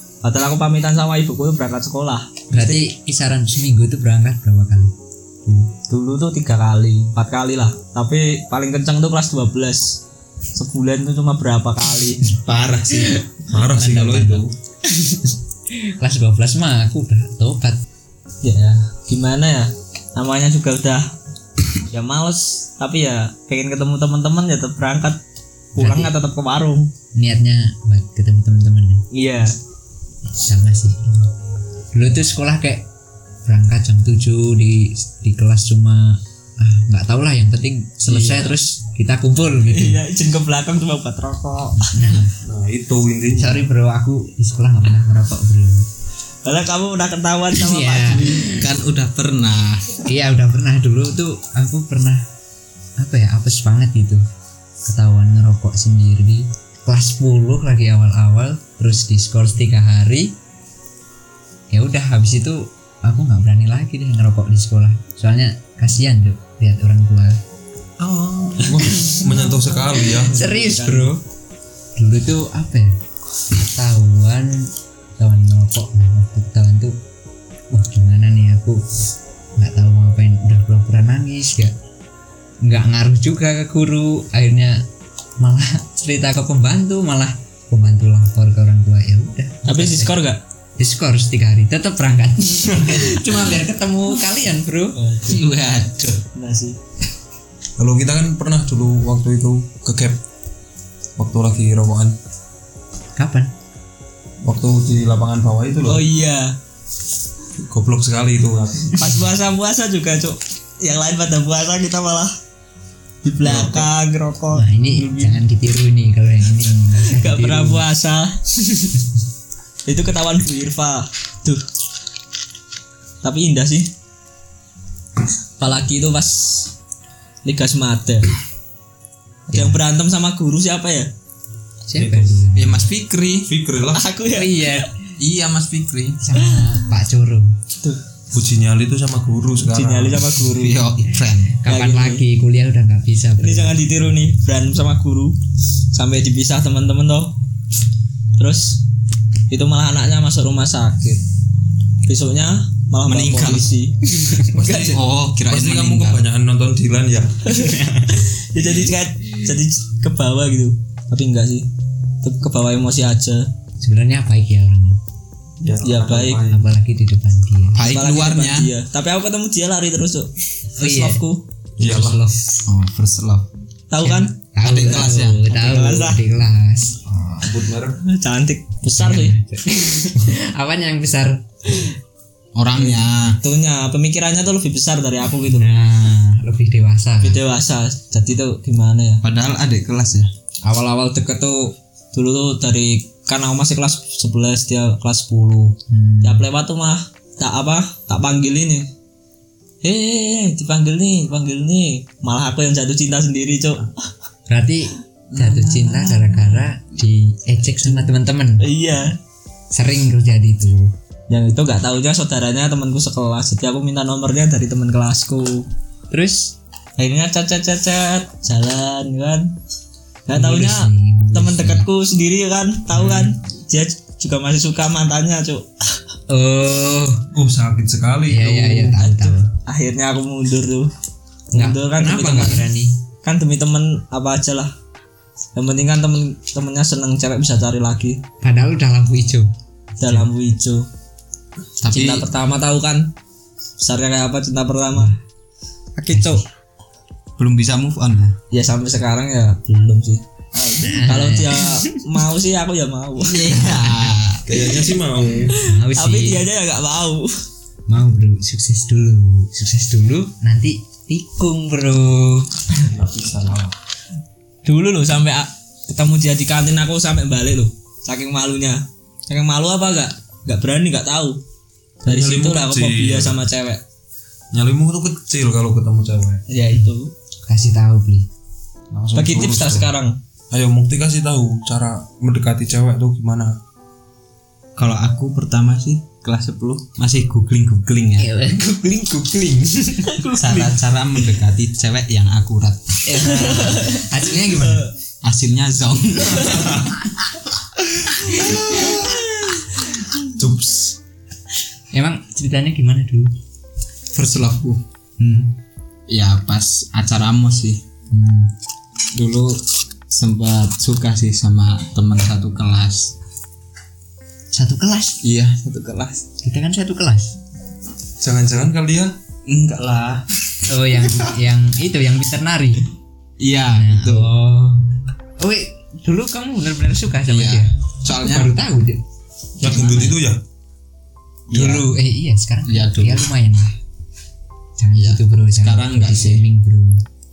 padahal aku pamitan sama ibuku tuh berangkat sekolah Berarti kisaran seminggu itu berangkat berapa kali? dulu tuh tiga kali empat kali lah tapi paling kenceng tuh kelas 12 sebulan tuh cuma berapa kali parah sih marah sih kalau itu Kelas 12 mah aku udah tobat ya gimana ya namanya juga udah ya males tapi ya pengen ketemu teman-teman ya tetap berangkat pulang ya tetap ke warung Niatnya buat ketemu temen-temen ya iya sama sih dulu tuh sekolah kayak berangkat jam 7 di di kelas cuma ah, nggak tau lah yang penting selesai terus kita kumpul gitu iya izin ke belakang cuma buat rokok nah nah itu intinya sorry bro aku di sekolah nggak pernah ngerokok bro padahal kamu udah ketahuan sama Iya. Pak Jimmy. kan udah pernah iya udah pernah dulu tuh aku pernah apa ya apes banget gitu ketahuan ngerokok sendiri kelas 10 lagi awal-awal terus diskors tiga hari ya udah habis itu aku nggak berani lagi deh ngerokok di sekolah soalnya kasihan tuh lihat orang tua Oh, menyentuh sekali ya. serius bro Kan? dulu tuh apa ya ketahuan ketahuan ngerokok nah waktu ketahuan tuh wah gimana nih aku nggak tahu mau ngapain udah pura-pura nangis gak nggak ngaruh juga ke guru akhirnya malah cerita ke pembantu malah pembantu lapor ke orang tua ya udah Tapi di skor gak? diskor tiga hari tetap berangkat cuma biar ketemu kalian bro waduh Enggak sih. Kalau kita kan pernah dulu waktu itu ke gap waktu lagi rokokan kapan waktu di lapangan bawah itu loh Oh iya. goblok sekali itu Pas puasa-puasa juga, Cuk. Yang lain pada puasa kita malah di belakang ngerokok. Wah ini jangan ditiru nih kalau yang ini ya? nggak usah Gak ditiru. pernah puasa. Itu ketahuan Bu Irfa. Tuh. Tapi indah sih. Apalagi itu pas Liga Semada. Yang berantem sama guru siapa ya? siapa dulu ya Mas Fikri Fikri lah Aku ya. iya iya Mas Fikri sama Pak Coro Tuh. uji nyali itu sama guru sekarang Sinyali sama guru. Rio friend kapan Kayak lagi kuliah udah nggak bisa bro. Ini jangan ditiru nih berantem sama guru sampai dipisah teman-teman toh. Terus itu malah anaknya masuk rumah sakit. Besoknya malah meninggal Meninggal. polisi. pasti, oh kirain pasti kamu meninggal kebanyakan nonton Dilan ya Ya, jadi kayak- jadi ke bawah gitu. Tapi enggak sih. Tetep ke bawah emosi aja. sebenarnya baik ya orangnya ya, Ya, orang baik. lain. apalagi di depan dia baik Apalagi luarnya depan dia. Tapi aku ketemu dia lari terus tuh. First iya. loveku. iyalah Love. oh first love Tahu kan? tahu Adik kelas ya? tahu, tahu kelas lah. adik kelas sebut merek Iya. Cantik, Iya. besar sih. apanya yang besar orangnya Tuhnya pemikirannya tuh lebih besar dari aku gitu. nah lebih dewasa Lebih dewasa. Jadi tuh gimana ya? padahal adik kelas ya awal-awal deket tuh dulu tuh dari kan aku masih kelas 11 dia kelas 10 Hmm. tiap lewat tuh mah tak apa tak panggil ini hei dipanggil nih dipanggil nih malah aku yang jatuh cinta sendiri cok berarti jatuh cinta gara-gara diejek sama teman-teman iya sering terjadi itu yang itu nggak taunya saudaranya temanku sekelas jadi aku minta nomornya dari teman kelasku terus akhirnya cat cat cat cat jalan kan nggak taunya Mulus nih, mulus teman nih. dekatku sendiri kan tahu kan dia juga masih suka mantannya cok oh oh sakit sekali iya itu. iya iya tahu tahu akhirnya aku mundur tuh Nggak, mundur kan demi Nah, kenapa teman nggak berani kan demi teman apa aja lah yang penting kan temen temennya seneng cewek bisa cari lagi padahal udah lampu hijau dalam lampu hijau tapi cinta pertama tahu kan besarnya kayak apa cinta pertama Oke cok belum bisa move on ya ya sampai sekarang ya belum sih kalau dia mau sih aku ya mau kayaknya sih mau Mau tapi sih. dia aja ya nggak mau mau bro sukses dulu sukses dulu nanti tikung bro nggak bisa lah dulu loh sampai a- ketemu dia di kantin aku sampai balik loh saking malunya saking malu apa enggak nggak berani nggak tahu dari Nyali situ lah aku mukjir. fobia sama cewek nyalimu tuh kecil kalau ketemu cewek ya itu kasih tahu beli langsung bagi lurus tips lah tuh. sekarang ayo mukti kasih tahu cara mendekati cewek tuh gimana kalau aku pertama sih kelas 10 masih googling googling ya googling googling cara-cara mendekati cewek yang akurat hasilnya gimana hasilnya zong cups emang ceritanya gimana dulu first loveku hmm. ya pas acara mos sih Hmm. dulu sempat suka sih sama teman satu kelas satu kelas iya satu kelas kita kan satu kelas jangan-jangan ya, kalian enggak lah oh yang yang itu yang pintar nari iya itu oh oh wait, dulu kamu benar-benar suka sama Iya. dia soalnya baru tahu dia yang gendut itu ya Iya. dulu eh iya sekarang Iya, dulu. ya lumayan lah jangan Iya. gitu bro jangan Sekarang nggak di sih. shaming, bro